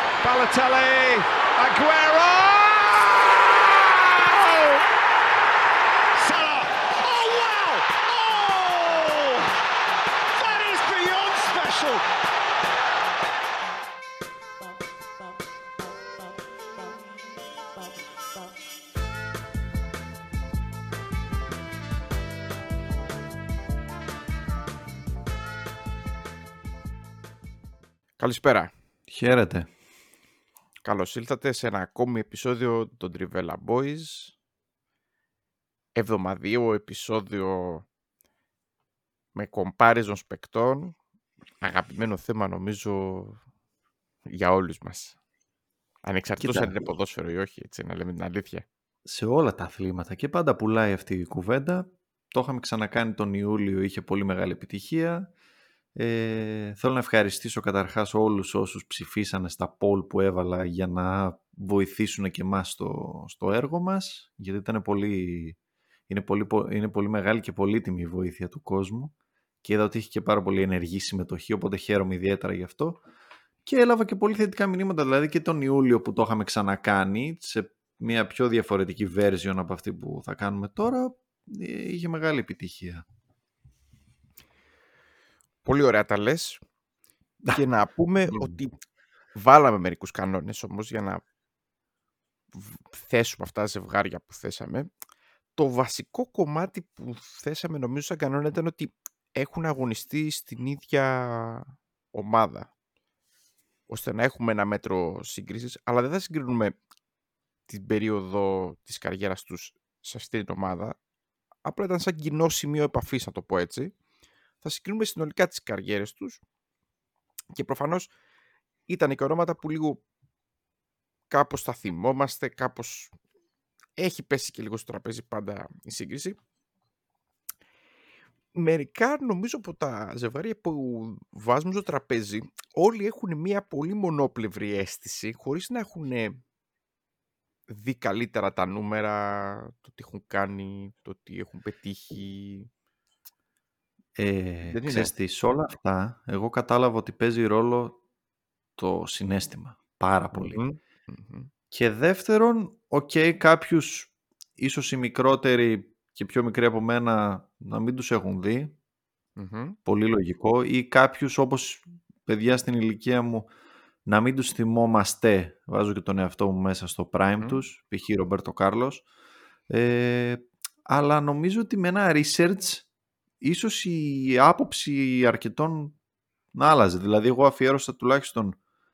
Balotelli, Aguero! Salah! Oh wow! Oh! That is beyond special. Καλησπέρα. Χαίρετε. Καλώς ήλθατε σε ένα ακόμη επεισόδιο των Trivella Boys. Εβδομαδίο επεισόδιο με comparison παικτών. Αγαπημένο θέμα νομίζω για όλους μας. Ανεξαρτήτως Κοίτα. αν είναι ποδόσφαιρο ή όχι, έτσι, να λέμε την αλήθεια. Σε όλα τα αθλήματα και πάντα πουλάει αυτή η κουβέντα. Το είχαμε ξανακάνει τον Ιούλιο, είχε πολύ μεγάλη επιτυχία. Ε, θέλω να ευχαριστήσω καταρχάς όλους όσους ψηφίσανε στα poll που έβαλα για να βοηθήσουν και εμάς στο, στο έργο μας γιατί ήταν πολύ, είναι, πολύ, πο- είναι πολύ μεγάλη και πολύτιμη η βοήθεια του κόσμου και είδα ότι είχε και πάρα πολύ ενεργή συμμετοχή οπότε χαίρομαι ιδιαίτερα γι' αυτό και έλαβα και πολύ θετικά μηνύματα δηλαδή και τον Ιούλιο που το είχαμε ξανακάνει σε μια πιο διαφορετική version από αυτή που θα κάνουμε τώρα ε, είχε μεγάλη επιτυχία. Πολύ ωραία τα λες. Και να πούμε Μμμ. ότι βάλαμε μερικούς κανόνες όμως για να β- θέσουμε αυτά τα ζευγάρια που θέσαμε. Το βασικό κομμάτι που θέσαμε νομίζω σαν κανόνα ήταν ότι έχουν αγωνιστεί στην ίδια ομάδα. Ώστε να έχουμε ένα μέτρο σύγκρισης, αλλά δεν θα συγκρίνουμε την περίοδο της καριέρας τους σε αυτή την ομάδα. Απλά ήταν σαν κοινό σημείο επαφής, να το πω έτσι. Θα συγκρίνουμε συνολικά τις καριέρες τους και προφανώς ήταν και ονόματα που λίγο κάπως θα θυμόμαστε, κάπως έχει πέσει και λίγο στο τραπέζι πάντα η σύγκριση. Μερικά νομίζω από τα ζευγάρια που βάζουμε στο τραπέζι όλοι έχουν μια πολύ μονόπλευρη αίσθηση χωρίς να έχουν δει καλύτερα τα νούμερα, το τι έχουν κάνει, το τι έχουν πετύχει. Ε, Δεν ξέρεις είναι. τι, σε όλα αυτά εγώ κατάλαβα ότι παίζει ρόλο το συνέστημα πάρα πολύ. Μμμ, μμμ. Και δεύτερον, οκ, κάποιους ίσως οι μικρότεροι και πιο μικροί από μένα να μην τους έχουν δει, Μμμ. πολύ λογικό, ή κάποιους όπως παιδιά στην ηλικία μου να μην τους θυμόμαστε, βάζω και τον εαυτό μου μέσα στο prime Μμμ. τους, π.χ. Ρομπέρτο Κάρλος, ε, αλλά νομίζω ότι με ένα research ίσως η άποψη αρκετών να άλλαζε. Δηλαδή εγώ αφιέρωσα τουλάχιστον